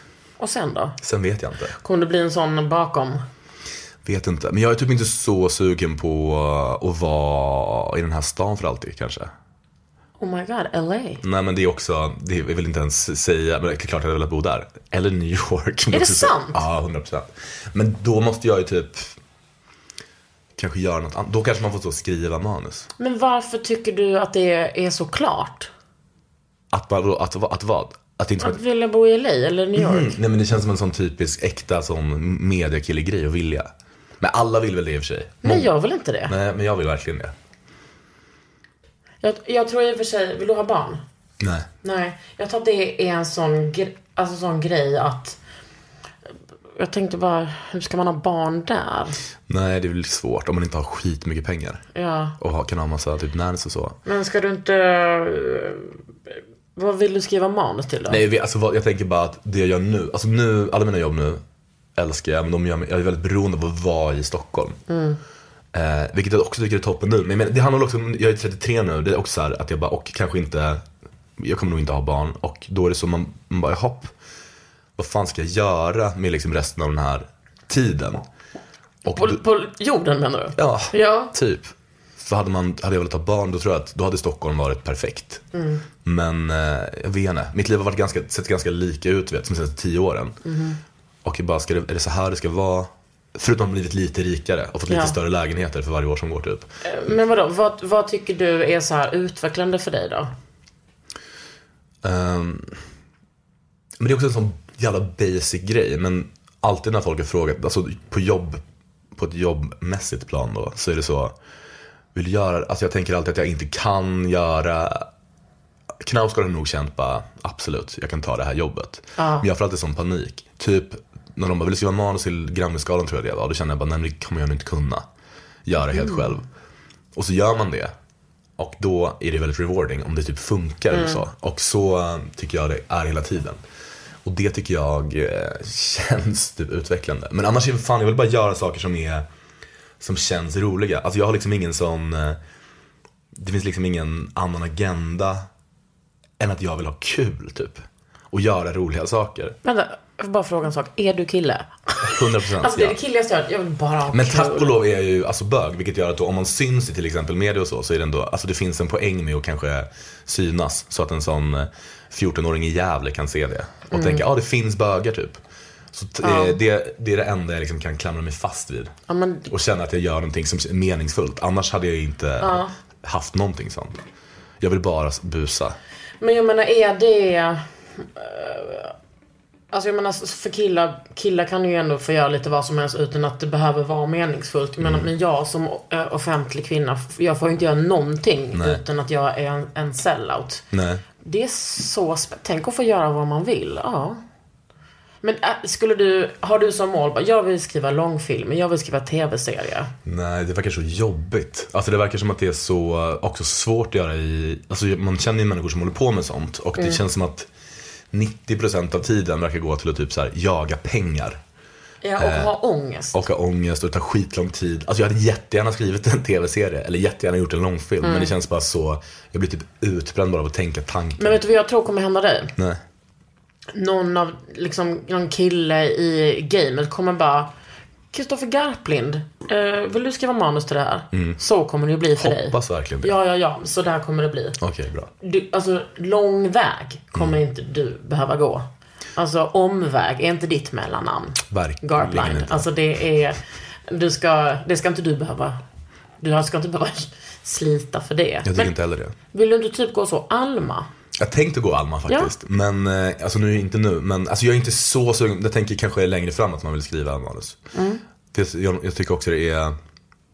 Och sen då? Sen vet jag inte. Kommer det bli en sån bakom? Vet inte. Men jag är typ inte så sugen på att vara i den här stan för alltid kanske. Oh my god, LA. Nej men det är också, det är- jag vill inte ens säga, men det är klart att jag hade velat bo där. Eller New York. det Också så- sant? Ja, 100 procent. Men då måste jag ju typ kanske göra något annat. Då kanske man får så skriva manus. Men varför tycker du att det är så klart? Att, bara, att, att vad? Att det inte Att vilja bo i LA eller New York? Mm, Nej men det känns som en sån typisk äkta sån mediakillegrej att vilja. Men alla vill väl det i och för sig. Nej, jag vill inte det. Nej men jag vill verkligen det. Jag, jag tror i och för sig, vill du ha barn? Nej. Nej, jag tror att det är en sån, gre- alltså sån grej att... Jag tänkte bara, hur ska man ha barn där? Nej det är väl svårt om man inte har skitmycket pengar. Ja. Och ha- kan ha massa typ närings och så. Men ska du inte... eh, Vad vill du skriva manus till då? Nej vi- alltså vad- jag tänker bara att det jag gör nu, alltså nu, alla mina jobb nu älskar jag men de gör mig, jag är väldigt beroende av att vara i Stockholm. Eh, vilket jag också tycker är toppen nu. Men jag menar, det handlar också om, jag är 33 nu, det är också så här att jag bara, och kanske inte, jag kommer nog inte ha barn. Och då är det så man, man bara, hopp, vad fan ska jag göra med liksom resten av den här tiden? Och På, då- på jorden menar du? ja, Ja. typ. För hade, man, hade jag velat ha barn då tror jag att då hade Stockholm varit perfekt. Mm. Men eh, jag vet inte, mitt liv har varit ganska, sett ganska lika ut vet, som de senaste tio åren. Mm-hmm. Och jag bara, ska det, är det så här det ska vara? Förutom att ha blivit lite rikare och fått lite Ja. större lägenheter för varje år som går typ. Men vadå, vad, vad tycker du är så här utvecklande för dig då? Ehm, men det är också en sån jävla basic grej. Men alltid när folk har frågat, alltså på jobb, på ett jobbmässigt plan då, så är det så. Vill du göra, alltså jag tänker alltid att jag inte kan göra. Knausgård har nog känt bara, absolut, jag kan ta det här jobbet. Men jag får alltid sån panik. Typ när de bara, vill du skriva manus till Grammyskalan tror jag det var. Då känner jag bara, nej men det kommer jag nog inte kunna göra helt själv. Och så gör man det. Och då är det väldigt rewarding om det typ funkar Mm. eller så. Och så eh, tycker jag det är hela tiden. Och det tycker jag eh, känns typ utvecklande. Men annars är det fan, jag vill bara göra saker som är som känns roliga. Alltså jag har liksom ingen sån, eh, det finns liksom ingen annan agenda än att jag vill ha kul typ. Och göra roliga saker. Vänta, jag får bara fråga en sak. Är du kille? 100% procent. Alltså det är det killigaste jag hört. Jag vill bara ha Men kul. tack och lov är jag ju alltså bög, vilket gör att då, om man syns i till exempel media och så, så är det ändå, alltså det finns en poäng med att kanske synas. Så att en sån eh, 14-åring i Gävle kan se det och Mm. tänka, ja ah, det finns bögar typ. Så t- eh, det, det är det enda jag liksom kan klamra mig fast vid. Ja, men Och känna att jag gör någonting som är meningsfullt. Annars hade jag inte haft någonting sånt. Jag vill bara s- busa. Men jag menar, är det... eh, Alltså jag menar, för killar, killar kan ju ändå få göra lite vad som helst utan att det behöver vara meningsfullt. Jag menar, Men jag som eh, offentlig kvinna, f- jag får ju inte göra någonting utan att jag är en, en sellout. Nej. Det är så spä- Tänk att få göra vad man vill. Ja. Men eh, skulle du, har du som mål, bara, jag vill skriva långfilm, jag vill skriva tv-serie. Nej, det verkar så jobbigt. Alltså det verkar som att det är så eh, också svårt att göra i, alltså man känner ju människor som håller på med sånt och Mm. det känns som att 90% av tiden verkar gå till att typ så här, jaga pengar Ja, och ha ångest. och ha ångest och ta skitlång tid. Alltså jag hade jättegärna skrivit en tv-serie eller jättegärna gjort en långfilm Mm. men det känns bara så, jag blir typ utbränd bara av att tänka tanken. Men vet du vad jag tror kommer hända dig? Nej. någon av, liksom, någon kille i gamet kommer bara Kristoffer Garplind, eh, vill du skriva manus till det här? Så kommer det ju bli för dig. Mm. Hoppas verkligen det. Ja, ja, ja. Så där kommer det bli. Okej, bra. Du, alltså, lång väg kommer Mm. inte du behöva gå. Alltså, omväg är inte ditt mellannamn. Verkligen Garplind. inte. Alltså, det är... Du ska, det ska inte du behöva... Du ska inte behöva slita för det. Jag tycker Men inte heller det. Vill du inte typ gå så Alma? Jag tänkte gå Alma faktiskt. Men, eh, alltså nu är inte nu, men alltså jag är inte så sugen. Jag tänker kanske längre fram att man vill skriva manus. Det, jag, jag tycker också det är,